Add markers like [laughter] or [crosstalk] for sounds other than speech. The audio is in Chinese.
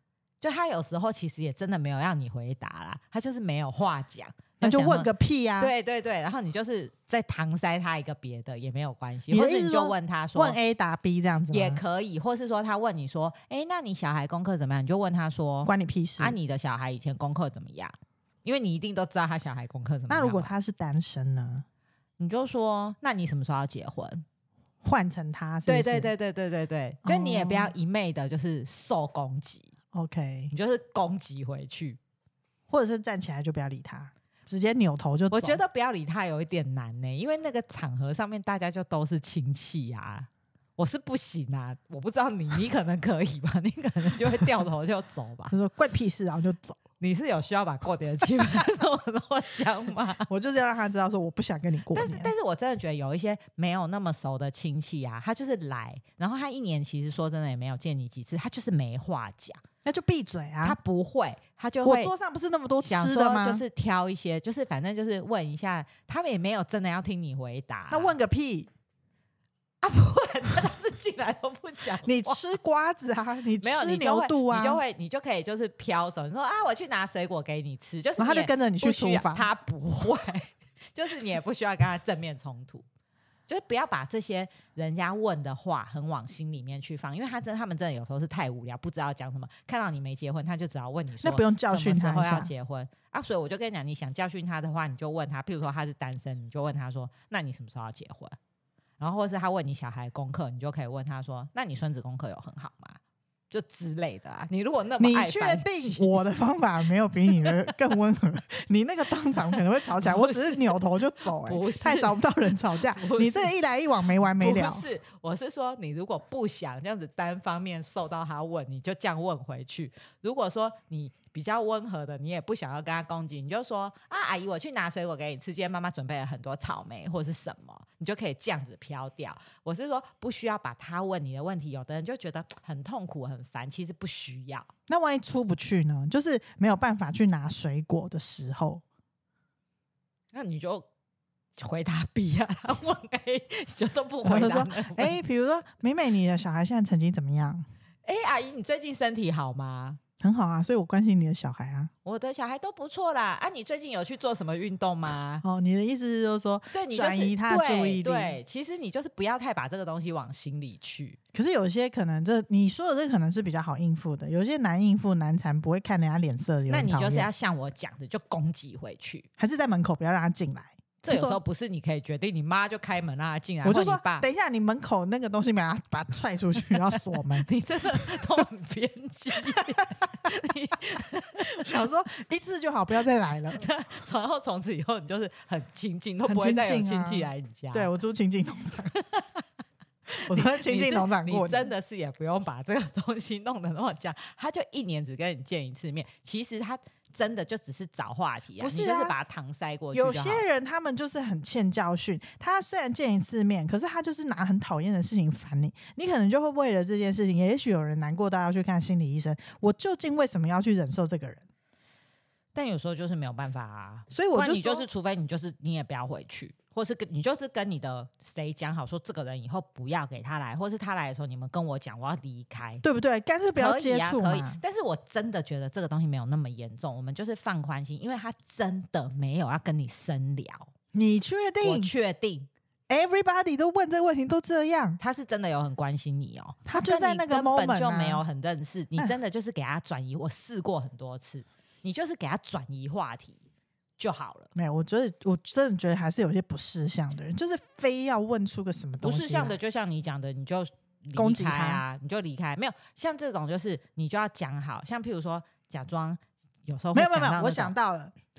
就他有时候其实也真的没有让你回答啦，他就是没有话讲，那就想问说、个屁呀、对对对，然后你就是再搪塞他一个别的也没有关系，你的或者意思你就说问他说问 A 答 B 这样子吗也可以，或是说他问你说，哎，那你小孩功课怎么样？你就问他说，关你屁事啊，。你的小孩以前功课怎么样？因为你一定都知道他小孩功课怎么样嘛。那如果他是单身呢？你就说，那你什么时候要结婚？换成他是不对是，哦对对对对对对，就你也不要一昧的就是受攻击， ，OK，你就是攻击回去。或者是站起来就不要理他，直接扭头就走。我觉得不要理他有一点难呢、因为那个场合上面大家就都是亲戚啊，我是不行啊，我不知道你，你可能可以吧， [laughs] 你可能就会掉头就走吧 [laughs] 他。说关你屁事，然啊后就走。你是有需要把过年的气氛都跟我讲吗？我就是要让他知道说 [laughs] 我不想跟你过但是年，，但是我真的觉得有一些没有那么熟的亲戚啊，他就是来，然后他一年其实说真的也没有见你几次，他就是没话讲，那就闭嘴他啊！不会，他就我会桌上不是那么哦多吃想的说吗？就是挑一些，就是反正就是问一下， [laughs] 他们也没有真的要听你回答啊、那问个屁！他是进来都不讲话，你吃瓜子啊，你没有吃你就牛会肚啊，你就会你就可以就是飘走，你说啊，我去拿水果给你吃，就是然后他你就也跟着你去不需厨要房。他不会， [laughs] 就是你也不需要跟他正面冲突，就是不要把这些人家问的话很往心里面去放，因为他真的他们真的有时候是太无聊，不知道讲什么，看到你没结婚，他就只要问你说那不用教什训么时他候一下要结婚啊，所以我就跟你讲，你想教训他的话，你就问他，譬如说他是单身，你就问他说，那你什么时候要结婚？然后或是他问你小孩功课，你就可以问他说，那你孙子功课有很好吗？就之类的啊，你如果那么你爱确反击定我的方法没有比你的 [laughs] 更温和？你那个当场可能会吵起来，我只是扭头就走、欸，不是太找不到人吵架不。是你这个一来一往没完没了不，是，我是说，你如果不想这样子单方面受到他问，你就这样问回去。如果说你比较温和的，你也不想要跟他攻击，你就说啊，阿姨，我去拿水果给你吃，今天妈妈准备了很多草莓或是什么，你就可以这样子飘掉。我是说，不需要把他问你的问题，有的人就觉得很痛苦、很烦，其实不需要。那万一出不去呢？就是没有办法去拿水果的时候，那你就回答 [laughs] B 啊，他问 A 你就都不然回后答说那个问题。 [laughs] 哎、比如说美美，你的小孩现在成绩怎么样？哎、阿姨，你最近身体好吗？很好啊，所以我关心你的小孩啊。？我的小孩都不错啦。啊，你最近有去做什么运动吗哦，你的意思是就是说， [laughs] 对你就是转移他的对注意力对，其实你就是不要太把这个东西往心里去。可是有些可能这你说的这可能是比较好应付的，有些难应付难缠，不会看人家脸色，有那人你讨就是要厌。像我讲的，就攻击回去。还是在门口不要让他进来。这有就时说候不是你可以决定，你妈就开门让他进来，我就或说你爸，等一下，你门口那个东西把它把它踹出去，然后锁 [laughs]。门你真的都很偏激，你想说一次就好，不要再来 [laughs] 了。啊然后从此以后你就是很亲近，都很不会再有亲近亲啊戚来你家。对我住亲近农 [laughs] 场，我都在亲你近是农场过你真年。的是也不用把这个 [laughs] 东西弄得那么僵，他就一年只跟你见一次面，其实他真的就只是找话题啊，不是你就是啊把搪塞过去就有好些人他们就是很欠教训，他虽然见一次面，可是他就是拿很讨厌的事情烦你，你可能就会为了这件事情，也许有人难过到要去看心理医生。我究竟为什么要去忍受这个人？但有时候就是没有办法啊，所以不我然就你就说是，除非你就是你也不要回去，或是跟你就是跟你的谁讲好说这个人以后不要给他来，或是他来的时候你们跟我讲我要离开。对不对？干脆不要可以接啊触可以嘛。但是我真的觉得这个东西没有那么严重，我们就是放宽心，因为他真的没有要跟你深聊。你确我定确定， ？Everybody 都问这个问题都这样，他是真的有很关心你哦，他就在那个但你 moment 根本就啊没有很认识，你嗯真的就是给他转移。我试过很多次，你就是给他转移话题就好了，没有，我觉得我真的觉得还是有些不识相的人，就是非要问出个什么不东西来。啊是像的，就像你讲的，你就攻离击开啊，你就离开。没有像这种，就是你就要讲好，像譬如说假装有哦时候会没有没有没讲到有，我那想种到了，